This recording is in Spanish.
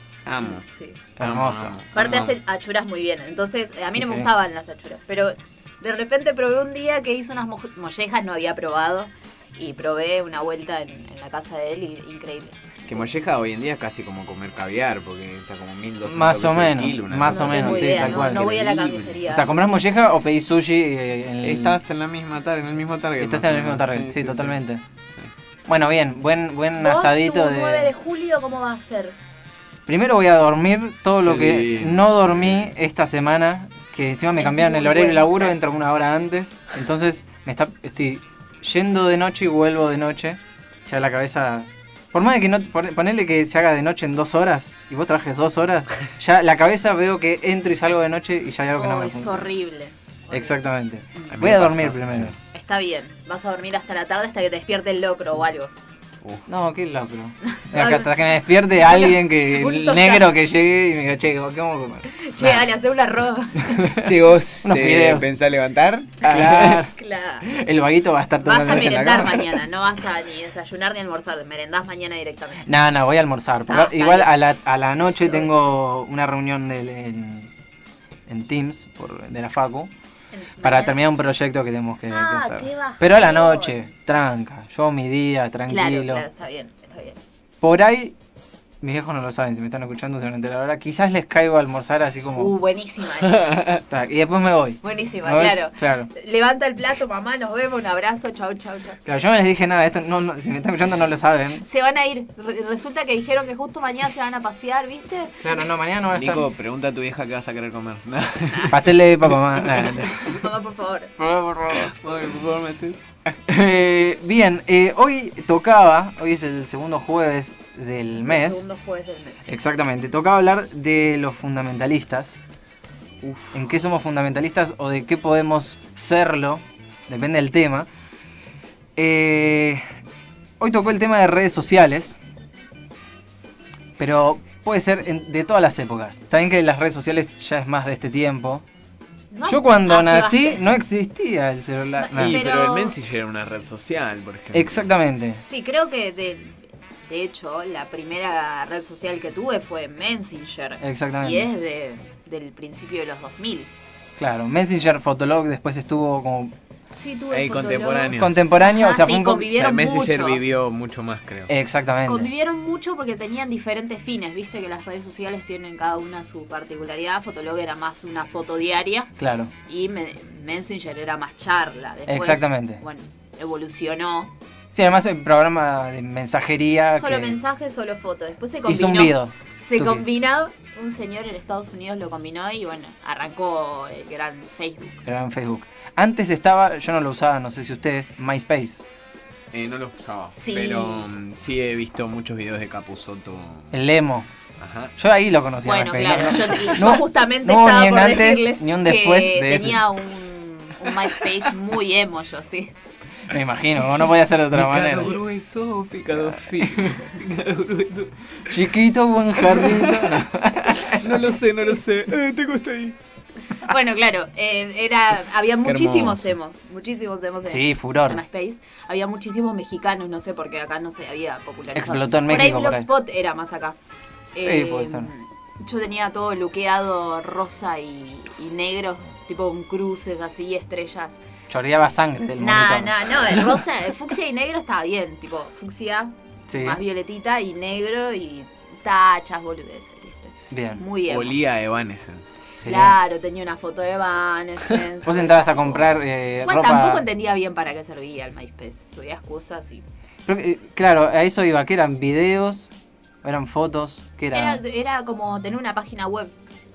Amo. Sí. Hermoso. amo, Aparte amo. hace achuras muy bien, entonces eh, a mí no Sí, me sí. gustaban las achuras, pero de repente probé un día que hizo unas mo- mollejas, no había probado, y probé una vuelta en, en la casa de él y increíble. Que molleja hoy en día es casi como comer caviar, porque está como 1200 Más o pesos el menos, kilo, una más cosa o no así. menos, tengo sí, idea, tal no, cual. No voy a la Increíble. carnicería. O sea, ¿comprás molleja o pedís sushi eh, en el- Estás en la misma tarde, en el mismo target. estás más en el o mismo menos. target? Sí, totalmente. sí. Bueno, bien, buen, buen ¿Vos asadito tu 9 de de... julio cómo va a ser? Primero voy a dormir todo lo Qué que lindo. no dormí esta semana, que encima me Es cambiaron el muy horario de bueno. laburo, entro una hora antes, entonces me está, estoy yendo de noche y vuelvo de noche, ya la cabeza... Por más de que no... pon- Ponele que se haga de noche en dos horas y vos trajes dos horas, ya la cabeza veo que entro y salgo de noche y ya hay algo que no Oh, me es funciona. horrible. Exactamente. mí Voy me a dormir pasa. primero. Está bien, vas a dormir hasta la tarde hasta que te despierte el locro o algo. No, qué locro. Acá, hasta que me despierte alguien que Un tostazo. negro que llegue y me diga, che, ¿qué vamos a comer? Che, dale, hacer un arroz. Chicos, Unos videos. ¿pensás levantar? Ah, Ah. Claro. claro. El vaguito va a estar Vas a totalmente en la merendar cama. mañana, no vas a ni desayunar ni almorzar, merendás mañana directamente. No, no, voy a almorzar. porque Ah, igual dale. a la, a la noche tengo una reunión del- en, en Teams por- de la Facu para Mañana. terminar un proyecto que tenemos que, que Ah, hacer. qué bajón. Pero a la noche, tranca. Yo mi día, tranquilo. Claro, claro, está bien, está bien. Por ahí, mis viejos no lo saben, si me están escuchando se van a enterar ahora. Quizás les caigo a almorzar así como... Uh, buenísima esa. tac, y después me voy. Buenísima, Me voy- claro. claro. Levanta el plato, mamá, nos vemos, un abrazo, chau, chau, chau. Claro, yo no les dije nada, esto no, no, si me están escuchando no lo saben. Se van a ir. Re- Resulta que dijeron que justo mañana se van a pasear, ¿viste? Claro, no, mañana no van a estar. Nico, pregunta a tu vieja qué vas a querer comer. Pastel de papá, mamá. Nah, nah, nah. Mamá, por favor. Por favor, por favor, me estoy- Eh, bien, eh, hoy tocaba, hoy es el segundo jueves del mes. Eh, Segundo jueves del mes. Exactamente, tocaba hablar de los fundamentalistas. ¿En qué somos fundamentalistas o de qué podemos serlo? Depende del tema. Eh, hoy tocó el tema de redes sociales. Pero puede ser en- de todas las épocas. También que las redes sociales ya es más de este tiempo. No, Yo cuando ah, nací Sebastián. no existía el celular. No, nada. Y, Pero- pero el Messenger era una red social, por ejemplo. Exactamente. Sí, creo que de, de hecho la primera red social que tuve fue Messenger. Exactamente. Y es de, del principio de los 2000. Claro, Messenger, Fotolog, después estuvo como Sí, tuve Ey, Fotolog. contemporáneo. contemporáneo. Ah, o sea, sí, fue un co- convivieron El Messenger mucho. vivió mucho más, creo. Eh. Exactamente. Convivieron mucho porque tenían diferentes fines, viste que las redes sociales tienen cada una su particularidad. Fotolog era más una foto diaria Claro, y Me- Messenger era más charla. Después, Exactamente. Bueno, evolucionó. sí, además el programa de mensajería Solo que mensaje, solo foto. Después se hizo combinó. un video. Se Tuki. combinó, un señor en Estados Unidos lo combinó y bueno, arrancó el gran Facebook. Era en Facebook. Antes estaba, yo no lo usaba, no sé si ustedes, MySpace. Eh, no lo usaba. Sí. Pero mm, sí he visto muchos videos de Capuzoto. El Lemo. Ajá. Yo ahí lo conocía. Bueno, MySpace, ¿no? claro, yo, y yo No, justamente no hubo estaba ni un por antes, decirles ni un después que de ese. tenía un, un MySpace muy emo yo, sí. Me imagino, como no podía ser de otra manera. Picado grueso, picado fino, picado grueso. Chiquito, buen jardín. No lo sé, no lo sé. Eh, tengo esto ahí. Bueno, claro, eh, era, había muchísimos hermoso. emos, muchísimos emos en- sí, en furor. MySpace. Había muchísimos mexicanos, no sé, porque acá no se había popularizado. Explotó en por ahí México, por ahí. Blogspot era más acá. Em, Sí, puede ser. Yo tenía todo luqueado rosa y, y negro, tipo con cruces así, estrellas. Chorreaba sangre del Nah, monitor. nah, no, el rosa, el fucsia y negro estaba bien, tipo fucsia Sí, más violetita y negro y tachas, boludeces, ¿viste? bien. Muy bien. Olía a Evanescence. sí. Claro, tenía una foto de Evanescence. Vos entrabas a comprar eh, Igual ropa... tampoco entendía bien para qué servía el MySpace. Tuve excusas y. Pero, eh, claro, a eso iba, que eran videos, eran fotos, que Era, era... era como tener una página web.